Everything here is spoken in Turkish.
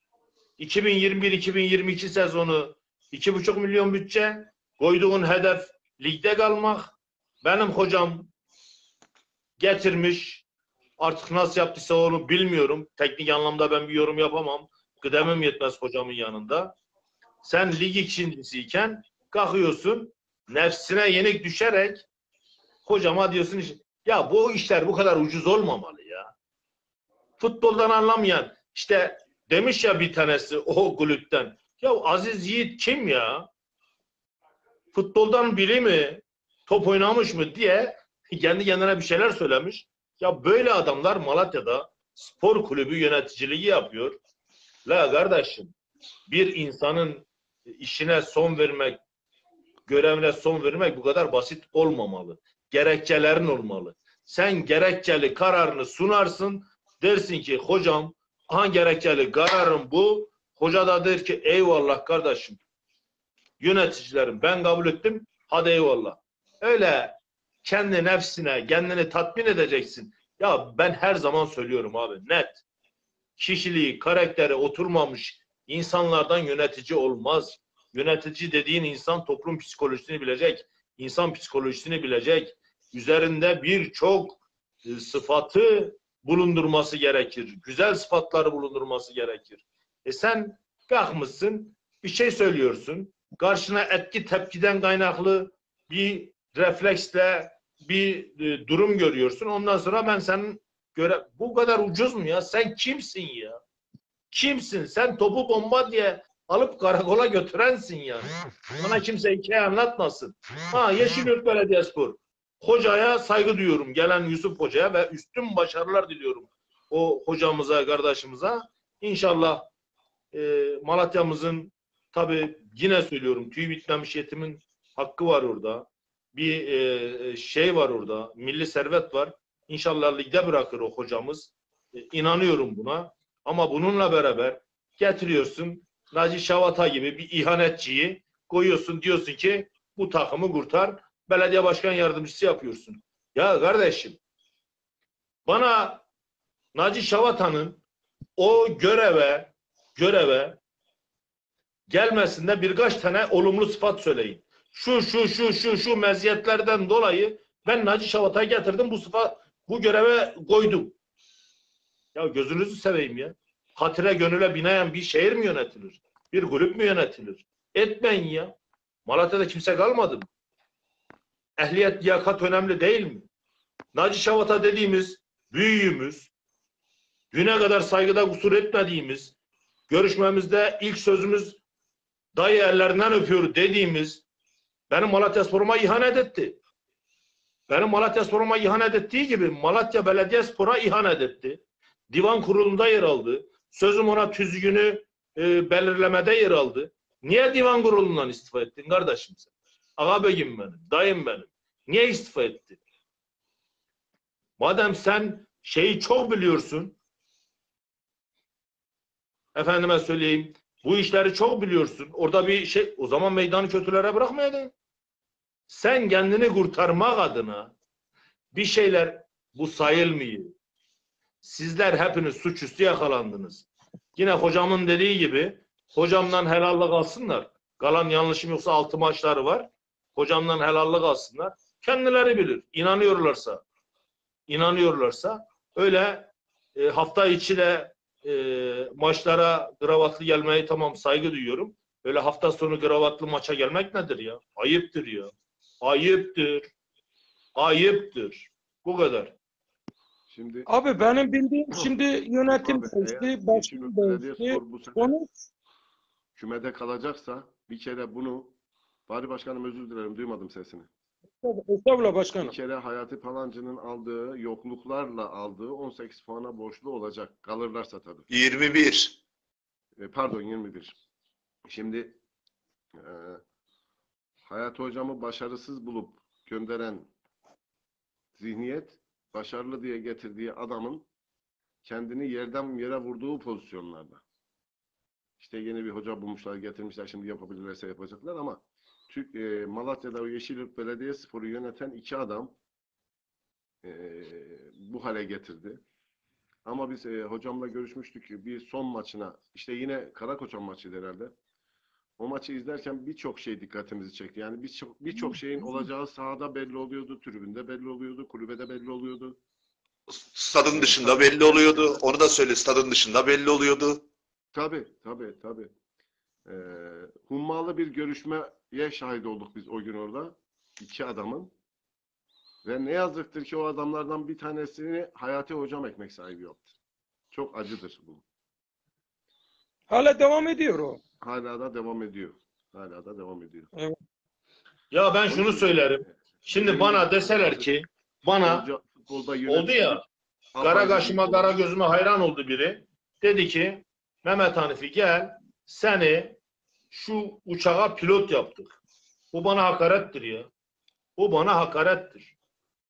2021-2022 sezonu iki buçuk milyon bütçe. Koyduğun hedef ligde kalmak. Benim hocam getirmiş. Artık nasıl yaptıysa onu bilmiyorum. Teknik anlamda ben bir yorum yapamam. Kıdemim yetmez hocamın yanında. Sen lig ikincisiyken kalkıyorsun nefsine yenik düşerek hocama diyorsun ya bu işler bu kadar ucuz olmamalı ya. Futboldan anlamayan işte demiş ya bir tanesi o kulüpten ya Aziz Yiğit kim ya? Futboldan biri mi? Top oynamış mı diye kendi kendine bir şeyler söylemiş. Ya böyle adamlar Malatya'da spor kulübü yöneticiliği yapıyor. La kardeşim bir insanın işine son vermek, görevine son vermek bu kadar basit olmamalı. Gerekçelerin olmalı. Sen gerekçeli kararını sunarsın. Dersin ki hocam aha gerekçeli kararım bu. Hoca da der ki eyvallah kardeşim. Yöneticilerim ben kabul ettim. Hadi eyvallah. Öyle kendi nefsine, kendini tatmin edeceksin. Ya ben her zaman söylüyorum abi net. Kişiliği, karakteri oturmamış insanlardan yönetici olmaz. Yönetici dediğin insan toplum psikolojisini bilecek, insan psikolojisini bilecek. Üzerinde birçok e, sıfatı bulundurması gerekir. Güzel sıfatları bulundurması gerekir. E sen kalkmışsın, bir şey söylüyorsun. Karşına etki tepkiden kaynaklı bir refleksle bir e, durum görüyorsun. Ondan sonra ben senin göre bu kadar ucuz mu ya? Sen kimsin ya? Kimsin? Sen topu bomba diye alıp karakola götürensin yani. Bana kimse hikaye anlatmasın. Ha Yeşilyurt Belediyespor. Hocaya saygı duyuyorum. Gelen Yusuf Hoca'ya ve üstün başarılar diliyorum. O hocamıza, kardeşimize. İnşallah e, Malatya'mızın tabi yine söylüyorum tüy bitmemiş yetimin hakkı var orada. Bir e, şey var orada. Milli servet var. İnşallah ligde bırakır o hocamız. E, inanıyorum buna. Ama bununla beraber getiriyorsun Naci Şavata gibi bir ihanetçiyi koyuyorsun diyorsun ki bu takımı kurtar. Belediye başkan yardımcısı yapıyorsun. Ya kardeşim bana Naci Şavata'nın o göreve göreve gelmesinde birkaç tane olumlu sıfat söyleyin. Şu şu şu şu şu meziyetlerden dolayı ben Naci Şavata'yı getirdim bu sıfat bu göreve koydum. Ya gözünüzü seveyim ya. Hatire gönüle binayan bir şehir mi yönetilir? Bir kulüp mü yönetilir? Etmeyin ya. Malatya'da kimse kalmadı mı? Ehliyet, liyakat önemli değil mi? Naci Şavata dediğimiz büyüğümüz, düne kadar saygıda kusur etmediğimiz, görüşmemizde ilk sözümüz dayı ellerinden öpüyor dediğimiz benim Malatya Spor'uma ihanet etti. Benim Malatya Spor'uma ihanet ettiği gibi Malatya Belediyespor'a ihanet etti. Divan kurulunda yer aldı. Sözüm ona tüzüğünü e, belirlemede yer aldı. Niye divan kurulundan istifa ettin kardeşim sen? Ağabeyim benim, dayım benim. Niye istifa ettin? Madem sen şeyi çok biliyorsun, efendime söyleyeyim, bu işleri çok biliyorsun. Orada bir şey, o zaman meydanı kötülere bırakmayaydın. Sen kendini kurtarmak adına bir şeyler bu sayılmıyor. Sizler hepiniz suçüstü yakalandınız. Yine hocamın dediği gibi hocamdan helallik alsınlar. Kalan yanlışım yoksa altı maçları var. Hocamdan helallik alsınlar. Kendileri bilir. İnanıyorlarsa. inanıyorlarsa öyle e, hafta içi de e, maçlara kravatlı gelmeyi tamam saygı duyuyorum. Öyle hafta sonu kravatlı maça gelmek nedir ya? Ayıptır ya. Ayıptır. Ayıptır. Bu kadar. Şimdi Abi benim bildiğim şimdi yönetim Abi, değişti, başkan değişti. Onu kümede kalacaksa bir kere bunu Bari Başkanım özür dilerim duymadım sesini. estağfurullah başkanım. Bir kere Hayati Palancı'nın aldığı yokluklarla aldığı 18 puana borçlu olacak. Kalırlarsa tabii. 21. E, pardon 21. Şimdi e, Hayati Hocam'ı başarısız bulup gönderen zihniyet başarılı diye getirdiği adamın kendini yerden yere vurduğu pozisyonlarda. İşte yeni bir hoca bulmuşlar, getirmişler. Şimdi yapabilirlerse yapacaklar ama Türk, e, Malatya'da Yeşilyurt Belediyespor'u yöneten iki adam e, bu hale getirdi. Ama biz e, hocamla görüşmüştük bir son maçına işte yine Karakoçan maçıydı herhalde. O maçı izlerken birçok şey dikkatimizi çekti. Yani birçok birçok şeyin olacağı sahada belli oluyordu, tribünde belli oluyordu, kulübede belli oluyordu. Stadın dışında belli oluyordu. Onu da söyle. Stadın dışında belli oluyordu. Tabii, tabii, tabii. Ee, hummalı bir görüşmeye şahit olduk biz o gün orada. iki adamın. Ve ne yazıktır ki o adamlardan bir tanesini Hayati Hocam ekmek sahibi yaptı. Çok acıdır bu. Hala devam ediyor o. Hala da devam ediyor. Hala da devam ediyor. Ya ben şunu söylerim. Şimdi bana deseler ki bana oldu ya kara kaşıma kara gözüme hayran oldu biri. Dedi ki Mehmet Hanifi gel seni şu uçağa pilot yaptık. Bu bana hakarettir ya. Bu bana hakarettir.